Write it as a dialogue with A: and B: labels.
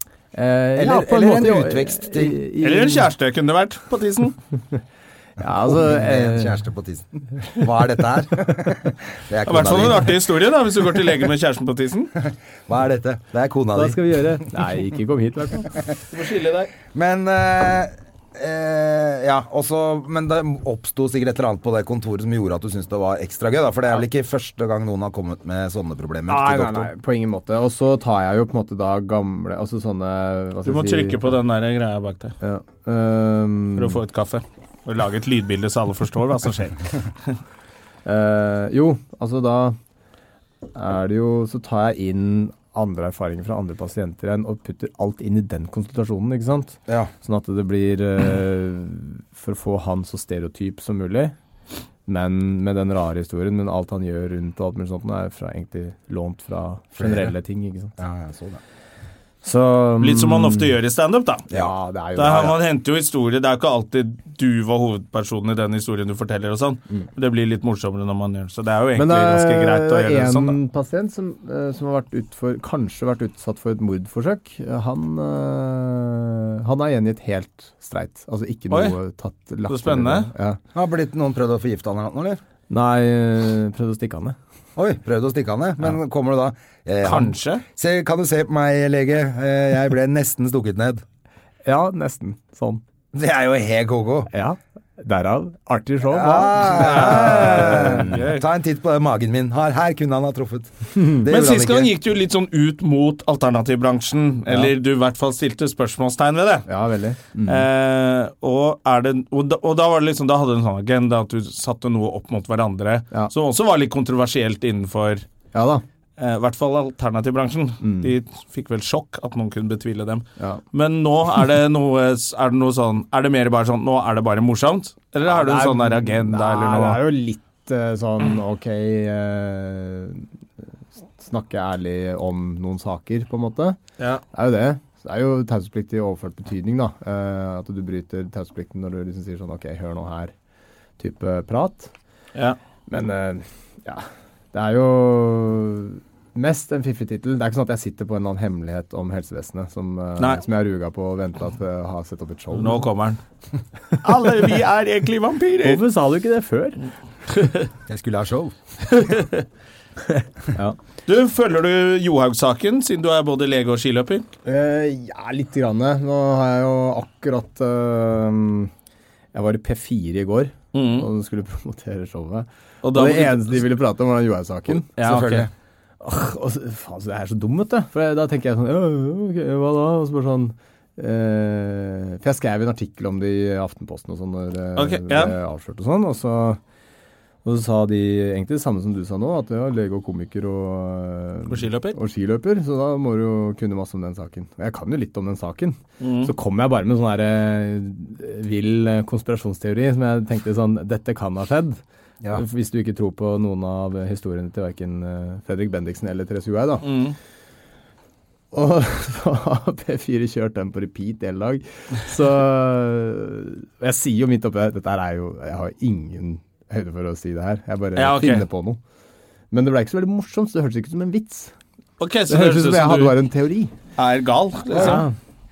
A: Eh, ja,
B: Eller-
A: på
B: eller en
A: måte, eh,
B: utvekst til-
A: i- i-
C: Eller en kjæreste kunne det vært, på tisen.
A: Ja, altså,
B: Med en
A: eh,
B: kjæreste på tissen. Hva er dette her? Det er
C: I hvert
B: kona
C: fall sånn en
B: di.
C: artig historie, da, hvis du går til legen med kjæresten på tisen.
B: Hva er dette? Det er kona
A: hva
B: di.
A: skal vi gjøre? Nei, ikke kom hit, i hvert fall.
B: Men eh, eh, ja, også, men det oppsto sikkert et eller annet på det kontoret som gjorde at du syntes det var ekstra gøy. Da, for det er vel ikke første gang noen har kommet med sånne problemer
A: Nei,
B: til
A: nei,
B: doktoren.
A: nei, på ingen måte. Og så tar jeg jo på en måte da gamle Altså sånne hva
C: Du
A: skal
C: må
A: jeg si-
C: trykke på den der greia bak deg
A: Ja. ehm,
C: for å få ut kaffe. Og lage et lydbilde så alle forstår hva som skjer.
A: eh, jo, altså da er det jo Så tar jeg inn andre erfaringer fra andre pasienter igjen og putter alt inn i den konsultasjonen, ikke sant?
B: Ja.
A: Sånn at det blir eh, For å få han så stereotyp som mulig. Men med den rare historien, men alt han gjør rundt og alt mulig sånt, er fra, egentlig lånt fra generelle ting, ikke sant.
B: Ja, jeg så det.
A: Så
C: Litt som man ofte gjør i standup, da.
A: Ja, det er
C: mm,
A: jo
C: Da har
A: det, ja.
C: Man henter jo historier. Det er ikke alltid du var hovedpersonen i den historien du forteller. og sånn.
A: Mm.
C: Det blir litt morsommere når man gjør det. Så det er jo egentlig ganske greit å gjøre det sånn. da.
A: en pasient som, eh, som har vært ut for, kanskje vært utsatt for et mordforsøk. Eh, Han, eh, han er gjengitt helt streit. Altså ikke
C: Oi.
A: noe tatt lagt
C: Så spennende.
A: til det. Ja.
B: Har blitt noen prøvd å forgifte han eller noe, eller?
A: Nei, eh, prøvde å stikke han ned.
B: Oi, prøvd å stikke han ned. Men kommer du da eh, han-
C: Kanskje.
B: se, Kan du se på meg, lege? Eh, jeg ble nesten stukket ned.
A: Ja, nesten. Sånn.
B: Det er jo helt koko.
A: Ja. Derav artig show. hva?
B: Ah,
C: Gøy.
B: ta en titt på magen min. Her, her kunne han ha truffet. Det
C: Men
B: gjorde han
C: sist gang
B: ikke.
C: gikk det jo litt sånn ut mot alternativbransjen. Eller du i hvert fall stilte spørsmålstegn ved det.
A: Ja, veldig. Mm.
C: Eh, og, er det og, da, og da var det liksom Da hadde du en sånn agenda at du satte noe opp mot hverandre,
A: Ja.
C: som også var litt kontroversielt innenfor
A: Ja da.
C: eh, i hvert fall alternativbransjen. De fikk vel sjokk at noen kunne betvile dem.
A: Ja.
C: Men nå er det noe, er det noe sånn Er det mer bare sånn Nå er det bare morsomt? Eller har du en
A: Nei,
C: sånn der agenda
A: nei,
C: eller noe?
A: Det er jo litt eh, sånn ok eh, Snakke ærlig om noen saker, på en måte.
C: Ja.
A: Det er jo det. Så det er jo taushetsplikt i overført betydning, da. Eh, at du bryter taushetsplikten når du liksom sier sånn OK, hør nå her, type prat.
C: Ja.
A: Men eh, ja. Det er jo mest en fiffig tittel. Det er ikke sånn at jeg sitter på en eller annen hemmelighet om helsevesenet som, eh,
C: Nei.
A: som jeg har ruga på og venta på å ha sett opp et show.
C: Nå kommer den. Alle vi er egentlig vampyrer!
A: Hvorfor sa du ikke det før?
B: Jeg skulle ha show.
C: Du, Følger du Johaug-saken, siden du er både lege og skiløper?
A: Eh, ja, lite grann. Nå har jeg jo akkurat eh, Jeg var i P4 i går
C: Mm.
A: og skulle promotere showet.
C: Og
A: Og,
C: da må
A: det
C: du-
A: eneste de ville prate om, var den Johaug-saken.
C: Ja, ok.
B: Selvfølgelig.
A: Og så, faen, så det er så dumt, vet du. For da tenker jeg sånn «Ja, ja, ok, hva da? Og så bare sånn eh, For jeg skrev en artikkel om det i Aftenposten og sånn når eh,
C: Ok,
A: det
C: ja.
A: ble avslørt og sånn. Og så, og så sa de egentlig det samme som du sa nå, at ja, lege og komiker og, eh,
C: Og skiløper?
A: og skiløper. Så da må du jo kunne masse om den saken. Og jeg kan jo litt om den saken.
C: Mm.
A: Så kom jeg bare med sånn her eh, vill eh, konspirasjonsteori som jeg tenkte sånn Dette kan ha skjedd.
B: Ja.
A: Hvis du ikke tror på eh,
C: Mm.
A: noen av historiene til verken Fredrik Bendiksen eller Therese Johaug, da. Og så har P4 kjørt den på repeat hele dag. Så og Jeg sier jo midt oppi her, dette her er jo Jeg har ingen høyde for å si det her. Jeg bare
C: Ja, ok.
A: finner på noe. Men det ble ikke så veldig morsomt, så det hørtes ikke ut som en vits.
C: Ok, så
A: Det
C: det
A: hørtes
C: høres
A: ut som jeg hadde
C: du
A: bare en teori.
C: er gal. Liksom.